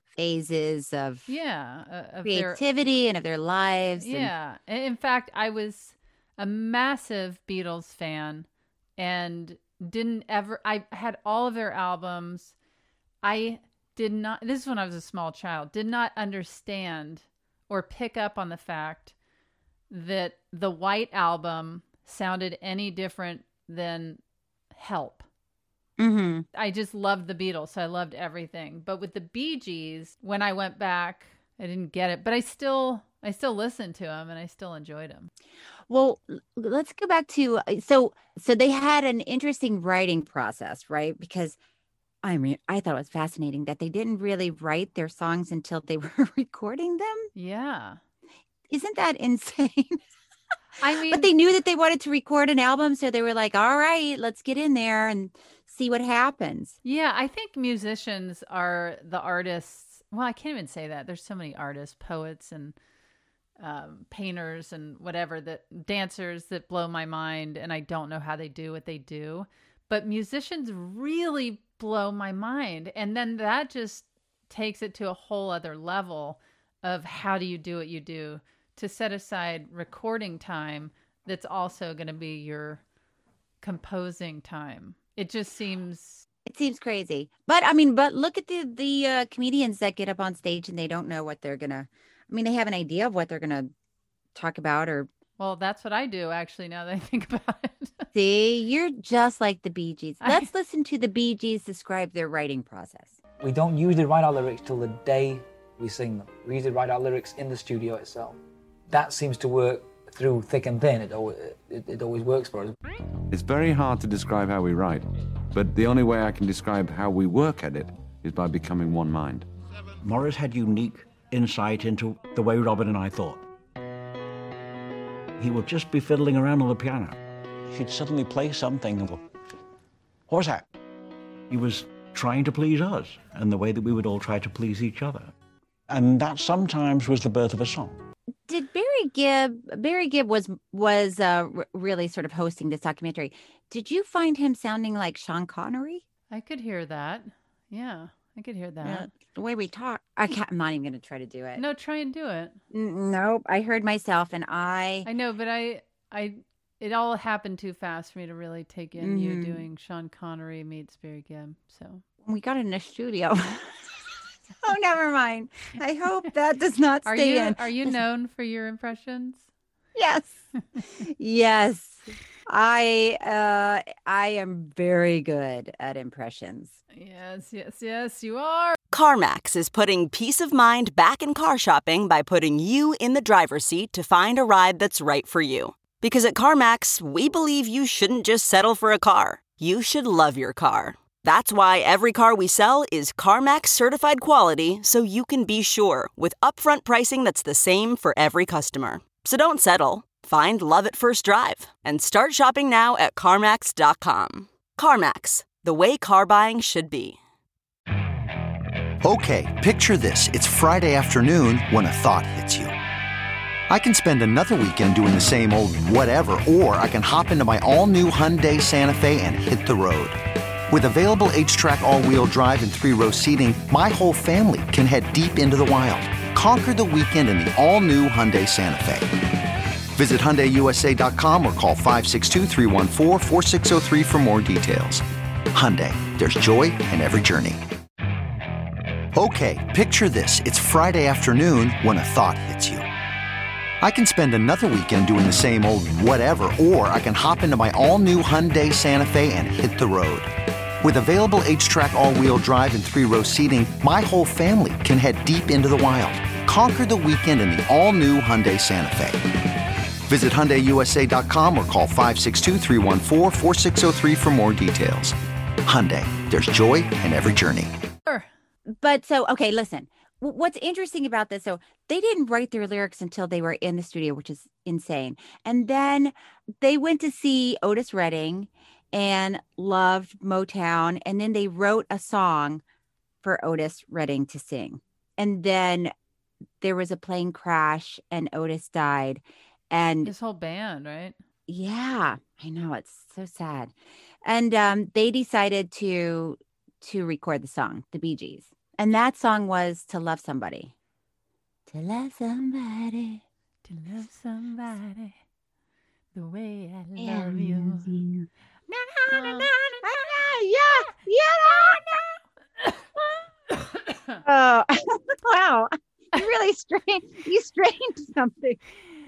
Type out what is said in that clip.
Phases of yeah, uh, of their- creativity and of their lives. yeah. And In fact, I was a massive Beatles fan and didn't ever I had all of their albums. I did not this is when I was a small child, did not understand or pick up on the fact that the White album sounded any different than Help. Mm-hmm. I just loved the Beatles, so I loved everything. But with the Bee Gees, when I went back, I didn't get it, but I still I still listened to them and I still enjoyed them. Well, let's go back to uh, so so they had an interesting writing process, right? Because I mean, I thought it was fascinating that they didn't really write their songs until they were recording them. Yeah. Isn't that insane? I mean, but they knew that they wanted to record an album, so they were like, "All right, let's get in there and see what happens." Yeah, I think musicians are the artists. Well, I can't even say that. There's so many artists, poets, and um, painters, and whatever that dancers that blow my mind, and I don't know how they do what they do. But musicians really blow my mind, and then that just takes it to a whole other level of how do you do what you do to set aside recording time that's also going to be your composing time. It just seems It seems crazy, but I mean, but look at the the uh, comedians that get up on stage and they don't know what they're gonna. I mean, they have an idea of what they're gonna talk about or well, that's what I do actually now that I think about it. See, you're just like the Bee Gees. Let's listen to the Bee Gees describe their writing process. We don't usually write our lyrics till the day we sing them. We usually write our lyrics in the studio itself. That seems to work through thick and thin. It always, it, it always works for us. It's very hard to describe how we write, but the only way I can describe how we work at it is by becoming one mind. Maurice had unique insight into the way Robin and I thought. He would just be fiddling around on the piano. He'd suddenly play something and go, What's that? He was trying to please us and the way that we would all try to please each other. And that sometimes was the birth of a song. Did Barry Gibb? Barry Gibb was was uh, r- really sort of hosting this documentary. Did you find him sounding like Sean Connery? I could hear that. Yeah, I could hear that. Yeah, the way we talk. I can't, I'm not even going to try to do it. No, try and do it. N- nope. I heard myself, and I. I know, but I, I, it all happened too fast for me to really take in you Mhm. doing Sean Connery meets Barry Gibb. So We got in a studio. oh, never mind. I hope that does not are stay you in. are you known for your impressions? Yes. yes. I uh I am very good at impressions. Yes, yes, yes, you are. CarMax is putting peace of mind back in car shopping by putting you in the driver's seat to find a ride that's right for you. Because at CarMax, we believe you shouldn't just settle for a car. You should love your car. That's why every car we sell is CarMax certified quality so you can be sure with upfront pricing that's the same for every customer. So don't settle. Find love at first drive and start shopping now at CarMax.com. CarMax, the way car buying should be. Okay, picture this. It's Friday afternoon when a thought hits you. I can spend another weekend doing the same old whatever, or I can hop into my all new Hyundai Santa Fe and hit the road. With available H track, all wheel drive, and three row seating, my whole family can head deep into the wild. Conquer the weekend in the all new Hyundai Santa Fe. Visit HyundaiUSA.com or call 562 for more details. Hyundai, there's joy in every journey. Okay, picture this. It's Friday afternoon when a thought hits you. I can spend another weekend doing the same old whatever, or I can hop into my all-new Hyundai Santa Fe and hit the road. With available H-Track all-wheel drive and three-row seating, my whole family can head deep into the wild. Conquer the weekend in the all-new Hyundai Santa Fe. Visit HyundaiUSA.com or call 562 for more details. Hyundai, there's joy in every journey. But so, okay, listen. What's interesting about this, so they didn't write their lyrics until they were in the studio, which is insane. And then they went to see Otis Redding and loved Motown. And then they wrote a song for Otis Redding to sing. And then there was a plane crash and Otis died. And This whole band, right? yeah, I know it's so sad. And um, they decided to to record the song, the Bee Gees, and that song was "To Love Somebody." To love somebody, to love somebody the way I love you. love you. Na, na, yeah, Oh, wow! You really strained. You strained something.